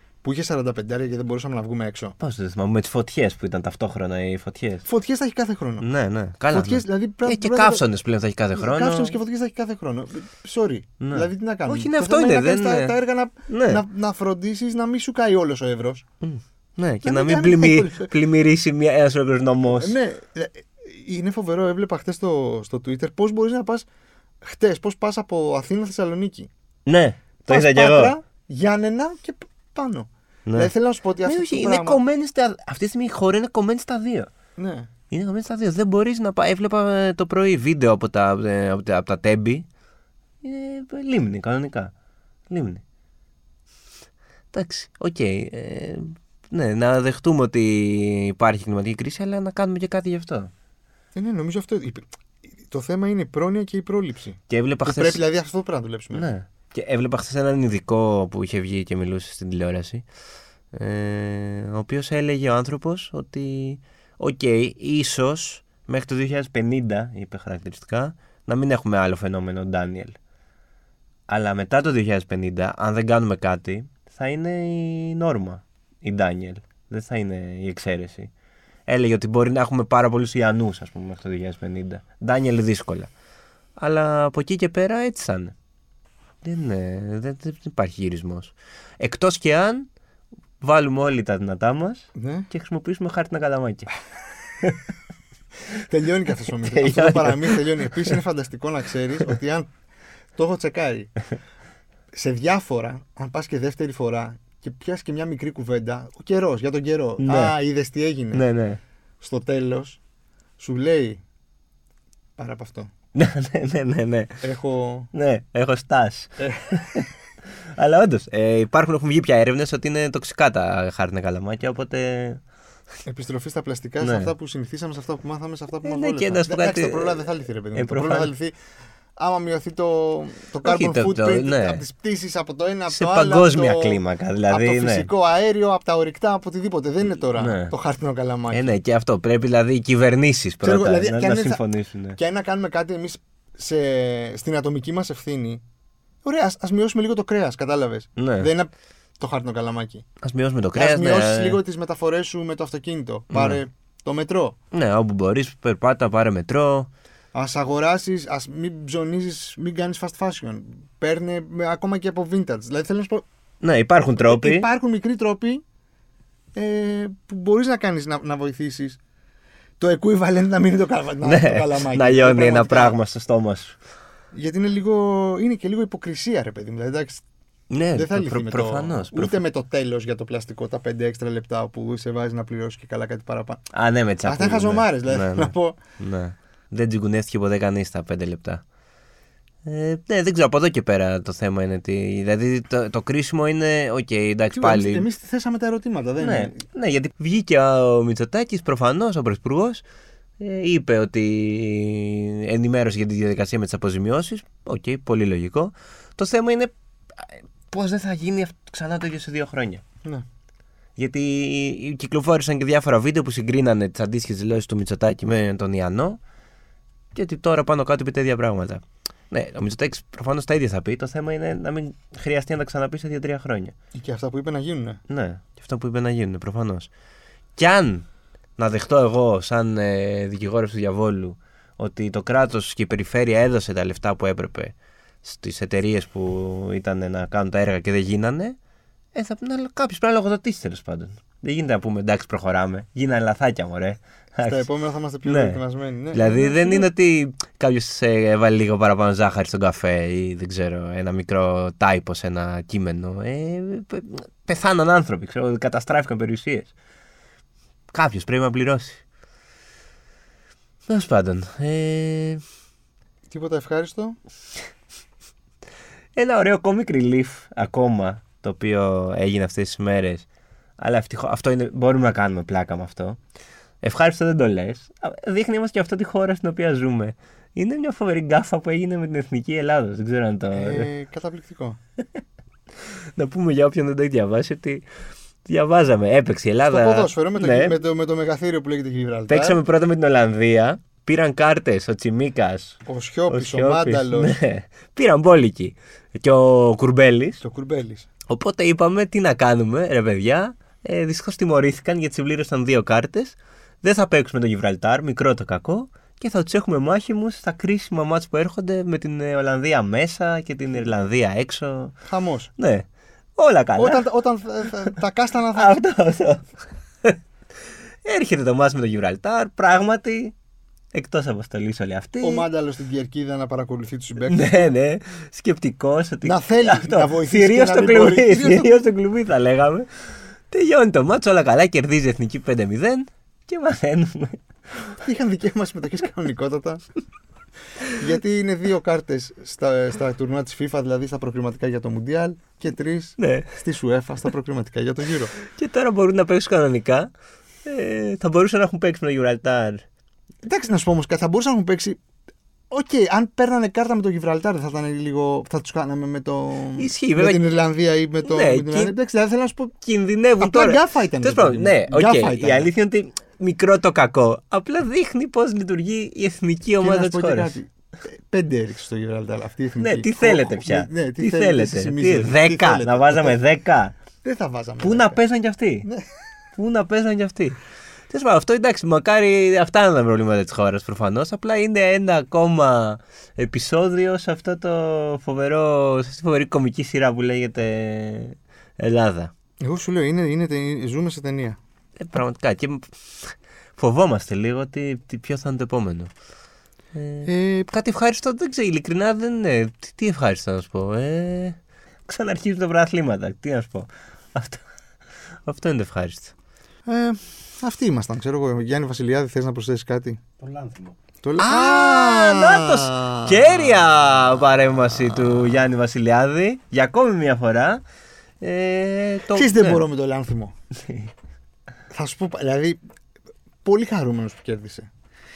που είχε 45 και δεν μπορούσαμε να βγούμε έξω. Πώ το θυμάμαι, με τι φωτιέ που ήταν ταυτόχρονα οι φωτιέ. Φωτιέ θα έχει κάθε χρόνο. Ναι, ναι. Καλά. Φωτιές, ναι. δηλαδή, πρέπει- Ε, και πρέπει να- καύσονε πλέον θα έχει κάθε χρόνο. Καύσονε και φωτιέ θα έχει κάθε χρόνο. Sorry. Ναι. Δηλαδή τι να κάνουμε. Όχι, ναι, Το αυτό θέμα είναι, να κάνεις δεν τα, είναι. τα έργα να, Ναι. να, να φροντίσει να μην σου κάει όλο ο ευρώ. Μμ, Ναι, και Να να μην μην κάνει πλημμυ- τίποτα. πλημμυρίσει μια- ένας ολόκληρος νομός. Ναι, ε, είναι φοβερό. Έβλεπα χθε στο, στο Twitter πώ μπορεί να πα χτε, πώ πα από Αθήνα Θεσσαλονίκη. Ναι, το Πας είδα κι εγώ. Πάτρα, Γιάννενα και π- πάνω. Ναι. Δηλαδή θέλω να σου πω ότι Ναι, αυτό όχι, το είναι πράγμα. κομμένη στα... Αυτή τη στιγμή η χώρα είναι κομμένη στα δύο. Ναι. Είναι γραμμένη στα δύο. Δεν μπορεί να πάει. Έβλεπα ε, το πρωί βίντεο από τα, ε, από τα, από τα τέμπη. Ε, λίμνη, κανονικά. Λίμνη. Εντάξει, οκ. ε, ναι, να δεχτούμε ότι υπάρχει κλιματική κρίση, αλλά να κάνουμε και κάτι γι' αυτό. Ε, ναι, νομίζω αυτό. η- Το θέμα είναι η πρόνοια και η πρόληψη. Και έβλεπα Που χθε. πρέπει δηλαδή αυτό πρέπει να δουλέψουμε. Ναι. Και έβλεπα χθε έναν ειδικό που είχε βγει και μιλούσε στην τηλεόραση. Ε, ο οποίο έλεγε ο άνθρωπο ότι, οκ, ίσω μέχρι το 2050, είπε χαρακτηριστικά, να μην έχουμε άλλο φαινόμενο Ντάνιελ. Αλλά μετά το 2050, αν δεν κάνουμε κάτι, θα είναι η νόρμα, η Ντάνιελ. Δεν θα είναι η εξαίρεση. Έλεγε ότι μπορεί να έχουμε πάρα πολλού Ιανού, α πούμε, μέχρι το 2050. Ντάνιελ δύσκολα. Αλλά από εκεί και πέρα έτσι θα είναι. Δεν, είναι- δεν, δεν υπάρχει γυρισμό. Εκτό και αν βάλουμε όλοι τα δυνατά μα Ναι. και χρησιμοποιήσουμε χάρτινα καλαμάκια. Τελειώνει και αυτό ο μύθο. Τελειώνει. αυτό το παραμύθι τελειώνει. Επίση είναι φανταστικό να ξέρει ότι αν. Το έχω τσεκάρει. Σε διάφορα, αν πα και δεύτερη φορά και πιάσει και μια μικρή κουβέντα, ο καιρό, για τον καιρό. Ναι. Α, είδε τι έγινε. ναι, ναι. Στο τέλο, σου λέει. Πάρα από αυτό. ναι, ναι, ναι, ναι. Έχω. Ναι, έχω στάσει. Ε. Αλλά όντω υπάρχουν, έχουν βγει πια έρευνε ότι είναι τοξικά τα χάρτινα καλαμάκια, οπότε. Επιστροφή στα πλαστικά, Ναι. σε αυτά που συνηθίσαμε, σε αυτά που μάθαμε, σε αυτά που Ε, μα ναι, και να σου πω κάτι- το πρόβλημα δεν θα λυθεί, ρε παιδί μου. Ε, το πρόβλημα θα προφανώς. λυθεί άμα μειωθεί το, το carbon το- το- footprint ναι. από τι πτήσει, από το ένα από σε το άλλο. από παγκόσμια το- κλίμακα. Δηλαδή, από το ναι. φυσικό αέριο, από τα ορυκτά, από οτιδήποτε. Δεν είναι τώρα Ναι. το χάρτινο καλαμάκι. Ε, ναι, και αυτό. Πρέπει δηλαδή οι κυβερνήσει Ξέρω πρώτα εγώ, δηλαδή, να, κι αν να δεν θα- συμφωνήσουν. ναι. Και αν να κάνουμε κάτι εμεί σε... στην ατομική μα ευθύνη. Ωραία, α μειώσουμε λίγο το κρέα, κατάλαβε. Ναι. Δεν είναι το χάρτινο καλαμάκι. Α μειώσουμε το Α κρέα. μειώσει Ναι, λίγο τι μεταφορέ σου με το αυτοκίνητο. Πάρε το μετρό. ναι, όπου μπορεί, περπάτα, πάρε μετρό. Α αγοράσει, α μην ψωνίζει, μην κάνει fast fashion. Παίρνε με- ακόμα και από vintage. Δηλαδή θέλω να σου πω. Ναι, υπάρχουν τρόποι. Ε, Υπάρχουν μικροί τρόποι ε, που μπορεί να κάνει να, να βοηθήσει το equivalent να μείνει το, καλα, να, ναι, το καλαμάκι. να λιώνει ένα Πραγματικά. πράγμα στο στόμα σου. Γιατί είναι, λίγο, είναι και λίγο υποκρισία, ρε παιδί μου. Δηλαδή, εντάξει, Ναι, δεν θα λυθεί με το- προφανώς, Ούτε προφα- με το τέλο για το πλαστικό, τα 5 έξτρα λεπτά που σε βάζει να πληρώσει και καλά κάτι παραπάνω. Α, ναι, με τσακούλι. Αυτά είναι χαζομάρε, δηλαδή. Ναι, ναι. Να πω. ναι. Δεν τσιγκουνεύτηκε ποτέ κανεί στα 5 λεπτά. Ε, ναι, δεν ξέρω. Από εδώ και πέρα το θέμα είναι. Τι, δηλαδή το, το κρίσιμο είναι. Οκ, εντάξει, πάλι. Εμεί θέσαμε τα ερωτήματα, δεν ναι, είναι. ναι, γιατί βγήκε ο Μητσοτάκη, προφανώ ο Πρωθυπουργό, ε, είπε ότι ενημέρωσε για τη διαδικασία με τι αποζημιώσει. Οκ, πολύ λογικό. Το θέμα είναι πώ δεν θα γίνει αυτό ξανά το ίδιο σε δύο χρόνια. Ναι. Γιατί κυκλοφόρησαν και διάφορα βίντεο που συγκρίνανε τι αντίστοιχε δηλώσει του Μητσοτάκη με τον Ιαννό. Και ότι τώρα πάνω κάτω είπε τα ίδια πράγματα. Ναι, ο Μητσοτάκη προφανώ τα ίδια θα πει. Το θέμα είναι να μην χρειαστεί να τα ξαναπεί σε δύο-τρία χρόνια. Και αυτά που είπε να γίνουν. Ναι, και αυτό που είπε να γίνουν, προφανώ. Κι αν να δεχτώ εγώ, σαν ε, δικηγόρο του διαβόλου, ότι το κράτο και η περιφέρεια έδωσε τα λεφτά που έπρεπε στι εταιρείε που ήταν να κάνουν τα έργα και δεν γίνανε, ε, θα να, κάποιο πρέπει να λογοδοτήσει τέλο πάντων. Δεν γίνεται να πούμε εντάξει, προχωράμε. Γίνανε λαθάκια, μωρέ. Στα επόμενα θα είμαστε πιο Ναι. προετοιμασμένοι. Ναι. Δηλαδή Ναι, δεν ναι. είναι ότι κάποιο έβαλε λίγο παραπάνω ζάχαρη στον καφέ ή δεν ξέρω, ένα μικρό τάιπο σε ένα κείμενο. Ε, πε- πεθάναν άνθρωποι, ξέρω, καταστράφηκαν περιουσίε. Κάποιο πρέπει να πληρώσει. Τέλο πάντων. Ε, Τίποτα ευχάριστο. ένα ωραίο comic relief ακόμα το οποίο έγινε αυτές τις μέρες αλλά ευτυχώ, αυτό είναι, μπορούμε να κάνουμε πλάκα με αυτό ευχάριστο δεν το λες Α, δείχνει όμως και αυτό τη χώρα στην οποία ζούμε είναι μια φοβερή γκάφα που έγινε με την εθνική Ελλάδα. Δεν ξέρω αν το. Ε, καταπληκτικό. Να πούμε για όποιον δεν το έχει διαβάσει ότι διαβάζαμε. Έπαιξε η Στο Ελλάδα. ποδόσφαιρο με το, Ναι. με το, με το μεγαθύριο που λέγεται Γιβραλτάρ. Παίξαμε πρώτα με την Ολλανδία. Πήραν κάρτε ο Τσιμίκα. Ο Σιώπης, ο, Μάνταλος, Ναι. Πήραν μπόλικοι. Και ο Κουρμπέλη. το Κουρμπέλης. Οπότε είπαμε τι να κάνουμε, ρε παιδιά. Ε, Δυστυχώ τιμωρήθηκαν γιατί συμπλήρωσαν δύο κάρτε. Δεν θα παίξουμε τον Γιβραλτάρ, μικρό το κακό. Και θα του έχουμε μάχημου στα κρίσιμα μάτς που έρχονται με την ε, Ολλανδία μέσα και την Ιρλανδία έξω. Χαμός. Ναι, όλα καλά. Όταν, όταν θα- θα- τα κάστανα θα... Αυτό, αυτό. Έρχεται το μάτς με τον Γιβραλτάρ, πράγματι. Εκτό αποστολή όλοι αυτοί. ο Μάνταλος στην Κερκίδα να παρακολουθεί τους συμπαίκτες. Ναι, ναι. Σκεπτικό ότι. Να θέλει να βοηθήσει θηρίο και να στο μην μπορεί. κλουβί. Θηρίο στο- θηρίο στο κλουβί θα λέγαμε. Τελειώνει το μάτσο, όλα καλά. Κερδίζει η εθνική 5-0 και μαθαίνουμε. Ναι. Είχαν δικαίωμα συμμετοχής κανονικότατα. Γιατί είναι δύο κάρτες στα, στα τουρνουά της FIFA, δηλαδή στα προκριματικά για το Μουντιάλ και τρεις ναι. στη UEFA στα προκριματικά για το Euro. Και τώρα μπορούν να παίξουν κανονικά. Ε, θα μπορούσαν να έχουν παίξει με τον Γιουραλτάρ. Εντάξει, να σου πω όμω, θα μπορούσαν να έχουν παίξει. Οκ, αν παίρνανε κάρτα με το Γιβραλτάρ, δεν θα ήταν λίγο. θα του κάναμε με το. Ισχύει, με βέβαια. την Ιρλανδία ή με το. Ναι, με την εκεί- Ιρλανδία. Εντάξει, δηλαδή θέλω να σου πω. Κινδυνεύουν Απλά τώρα. γκάφα ήταν, Τέλος ρε παιδί πάντων, μου. ναι, οκ. Γκάφα ήταν. Η αλήθεια είναι ότι μικρό το κακό. Απλά δείχνει πώ λειτουργεί η εθνική και να ομάδα σου τη πω και χώρα. κάτι. Ε, Πέντε έριξε στο Γιβραλτάρ αυτή η εθνική. Ναι, τι θέλετε Χω- πια. Ναι, τι εσείς θέλετε. οι τι, μίζεροι, τι 10, θέλετε. να βάζαμε 10. Δεν θα βάζαμε. Πού να δέκα. παίζαν κι αυτοί. Ναι. Πού να παίζαν κι αυτοί. Τέλο πάντων, αυτό εντάξει, μακάρι αυτά είναι τα προβλήματα τη χώρα προφανώ. Απλά είναι ένα ακόμα επεισόδιο σε, αυτό το φοβερό, σε αυτή τη φοβερή κομική σειρά που λέγεται Ελλάδα. Εγώ σου λέω, είναι, είναι, ται- ζούμε σε ταινία. Ε, πραγματικά. Και φοβόμαστε λίγο ότι τι- ποιο θα είναι το επόμενο. Ε, Ε, κάτι ευχάριστο δεν ξέρω, ειλικρινά δεν είναι. Τι, τι ευχάριστο να σου πω. Ε, ξαναρχίζουν τα πρωταθλήματα. Τι να σου πω. Αυτό, αυτό είναι το ευχάριστο. ε, αυτοί ήμασταν, ξέρω εγώ. Γιάννη Βασιλιάδη, θε να προσθέσει κάτι. Πολύ άνθρωπο. Το λέω. Α, νάτος! Κέρια παρέμβαση του Γιάννη Βασιλιάδη για ακόμη μια φορά. Ε, το, Ξέρεις δεν ναι. μπορώ με το λάνθιμο. Θα σου πω, δηλαδή, πολύ χαρούμενος που κέρδισε.